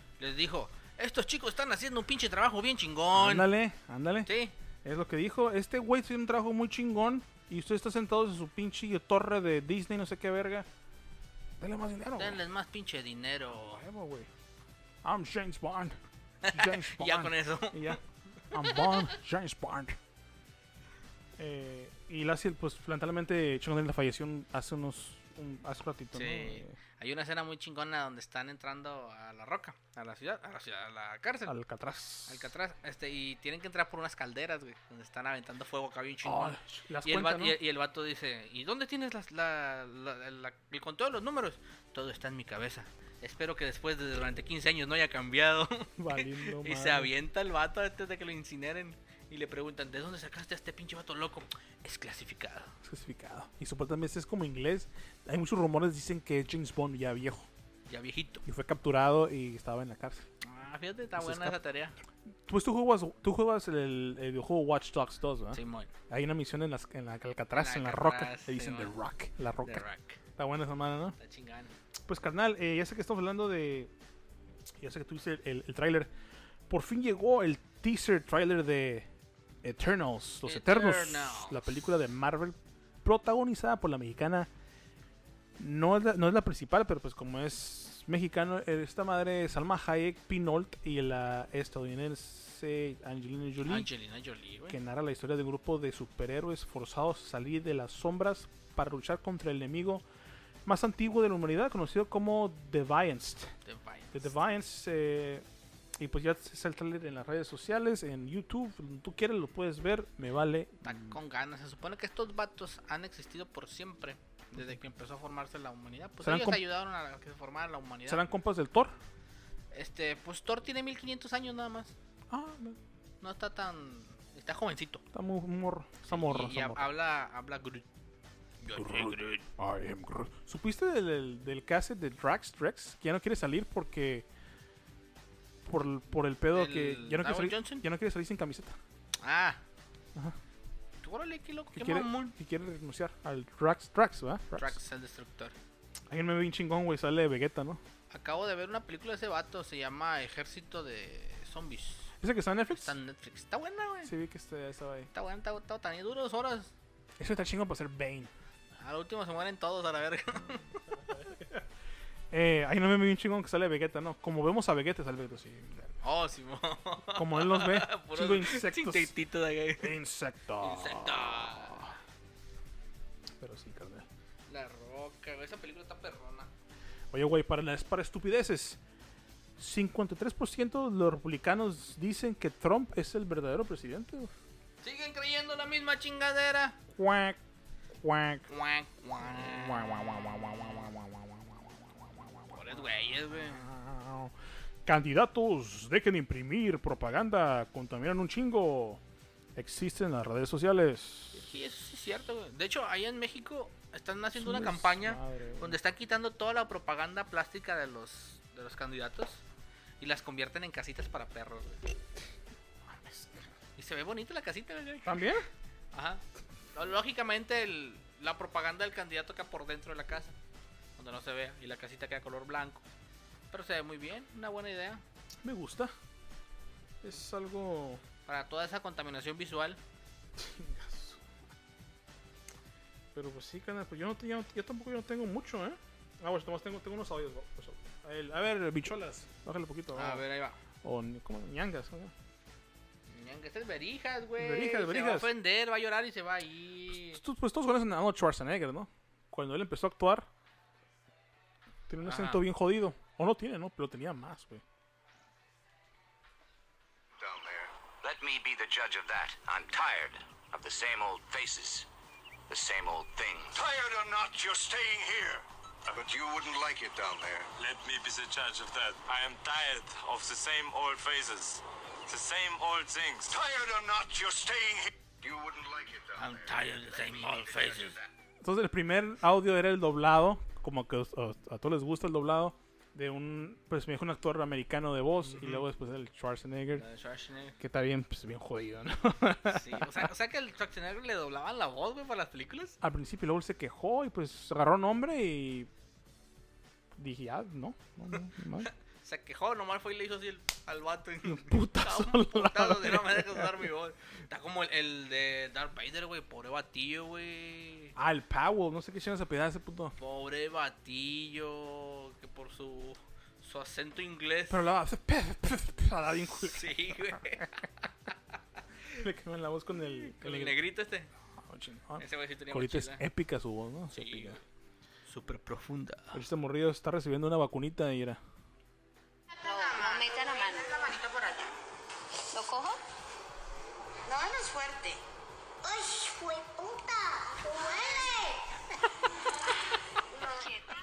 Les dijo, estos chicos están haciendo un pinche trabajo bien chingón. Ándale, ándale. Sí, Es lo que dijo. Este güey tiene un trabajo muy chingón. Y usted está sentado en su pinche torre de Disney, no sé qué verga. Dale más dinero. güey. denles más pinche dinero. Huevo, güey. I'm James Bond. James Y Bond. ya con eso. Y ya. I'm Bond. James Bond. Eh, y Lassie, pues, lamentablemente, Sean Connery la falleció un- hace unos. un- hace ratito, Sí. ¿no? Eh, Hay una escena muy chingona donde están entrando a la roca, a la ciudad, a la ciudad, a la cárcel. Alcatraz. Alcatraz, este, y tienen que entrar por unas calderas, güey, donde están aventando fuego acá bien Oh, chingón. las Y el, cuenta, va- ¿no? y- y el vato dice, ¿y dónde tienes las- la- la- la- el conteo de los números? Todo está en mi cabeza. Espero que después de durante 15 años no haya cambiado. Valiendo y se madre. avienta el vato antes de que lo incineren. Y le preguntan, ¿de dónde sacaste a este pinche vato loco? Es clasificado. Especificado. Y supuestamente es como inglés. Hay muchos rumores dicen que es James Bond ya viejo. Ya viejito. Y fue capturado y estaba en la cárcel. Ah, fíjate, está Se buena escapa. esa tarea. Pues tú juegas, tú juegas el, el videojuego Watch Dogs 2, ¿verdad? Simón, Hay una misión en, las, en la Alcatraz, en la Alcatraz, roca. Le dicen The Simón. Rock. La roca. de Rack. Está buena esa madre, ¿no? Está chingando. Pues carnal, eh, ya sé que estamos hablando de... Ya sé que tuviste el, el, tráiler. Por fin llegó el teaser tráiler de Eternals. Los Eternos. Eternals. La película de Marvel protagonizada por la mexicana. No es la, no es la principal, pero pues como es mexicano, eh, esta madre es Salma Hayek, Pinolt y la estadounidense Angelina Jolie Angelina Jolie, güey. que narra la historia de un grupo de superhéroes forzados a salir de las sombras para luchar contra el enemigo más antiguo de la humanidad, conocido como Deviance. The Vines. The Deviance, eh, y pues ya es el trailer en las redes sociales, en YouTube, donde tú quieres lo puedes ver, me vale. Está con ganas. Se supone que estos vatos han existido por siempre. Desde que empezó a formarse la humanidad. Pues Serán ellos com- ayudaron a que se formara la humanidad. ¿Serán compas del Thor? Este, pues Thor tiene 1500 años nada más. Ah, no, No está tan. Está jovencito. está muy muy morro, está morro, y y está ha- morro. habla, habla Groot. Yo soy Groot. I am Groot. ¿Supiste del, del, del caso de Drax Drex? Que ya no quiere salir porque por, por el pedo ¿Del que ya no, quiere Dwayne salir, Johnson? ya no quiere salir sin camiseta. Ah. Ajá. Órale, qué loco, Que qué quiere, mamón. que quiere renunciar al Trax, Trax, ¿verdad? Trax, el destructor. Alguien me ve bien chingón, güey, sale de Vegeta, ¿no? Acabo de ver una película de ese vato, se llama Ejército de Zombies. ¿Ese que está en Netflix? Está en Netflix. Está buena, güey. Sí, vi que este- estaba ahí. Está buena, está, está, tan dura dos horas. Eso está chingón para ser Bane. A lo último se mueren todos a la verga. Eh, hay un meme bien chingón que sale de Vegeta, ¿no? Como vemos a Vegeta, sale Vegeta así. Oh, Simón. Como él los ve. Puros chingo de insectos. Insectitos de acá. Insectos. Insecto. Pero sí, carnal. La roca, güey. Esa película está perrona. Oye, güey, para las para estupideces. 53% de los republicanos dicen que Trump es el verdadero presidente. güey. Siguen creyendo la misma chingadera. Cuac, cuac. Cuac, cuac. Pobres güeyes, güey. Candidatos, dejen de imprimir propaganda, contaminan un chingo. Existen las redes sociales. Sí, eso sí es cierto, güey. De hecho, ahí en México están haciendo Es una un campaña desmadre, güey. donde están quitando toda la propaganda plástica de los, de los candidatos y las convierten en casitas para perros, güey. Y se ve bonita la casita, güey. ¿También? Ajá. No, Lógicamente, el- la propaganda del candidato queda por dentro de la casa, donde no se vea, y la casita queda color blanco. Pero se ve muy bien, una buena idea Me gusta. Es algo. para toda esa contaminación visual. Pero pues sí, canal, pues yo, no, te- yo, no- yo tampoco yo no tengo mucho, ¿eh? Ah, pues nomás tengo, tengo unos audios. va, pues, a ver, a ver, bicholas, bájale un poquito. A ah, ver, ahí va. O ni- ¿cómo? ñangas. ¿no? Ñanga, este es Berijas, güey. Berijas, Se va a Berijas. ofender, va a llorar y se va a ir. Tú- Pues todos conocen a Arnold Schwarzenegger, ¿no? Cuando él empezó a actuar, tiene un Ajá. acento bien jodido. O no tiene, ¿no? Pero tenía más, güey. down there. Let me be the judge of that. I'm tired of the same old faces, the same old things. Tired or not, you're staying here. But you wouldn't like it down there. Let me be the judge of that. I am tired of the same old faces, the same old things. Tired or not, you're staying here. You wouldn't like it down I'm there. tired of the same old faces. Entonces el primer audio era el doblado, como que os- os- a, todos les gusta el doblado, de un, pues me dijo un actor americano de voz, y luego después el Schwarzenegger, La de Schwarzenegger. que está bien, pues bien jodido, ¿no? Sí, o sea, o sea que el Schwarzenegger le doblaban la voz, güey, para las películas. Al principio luego él se quejó y pues agarró nombre y dije, ah, no, no, no, ni madre". Se quejó, nomás fue y le hizo así el- al vato. Y... putazo Está un a la putazo de no me verga. dejas usar mi voz. Está como el, el de Darth Vader, güey. Pobre batillo, güey. Ah, el Powell, no sé qué chingas se pedía ese puto. Pobre batillo. Que por su, su acento inglés. Pero la hablaba bien culero. Sí, güey. Le quemaban la voz con el, Con el negrito este. Ah, chingón. Ese güey sí tenía Ahorita es mochila. épica su voz, ¿no? Sí, épica. güey. Súper profunda. Ahorita este morrido está recibiendo una vacunita y era. No, no meta la mano. La manito por allá. ¿Lo cojo? No, no es fuerte. ¡Ay, fue puta!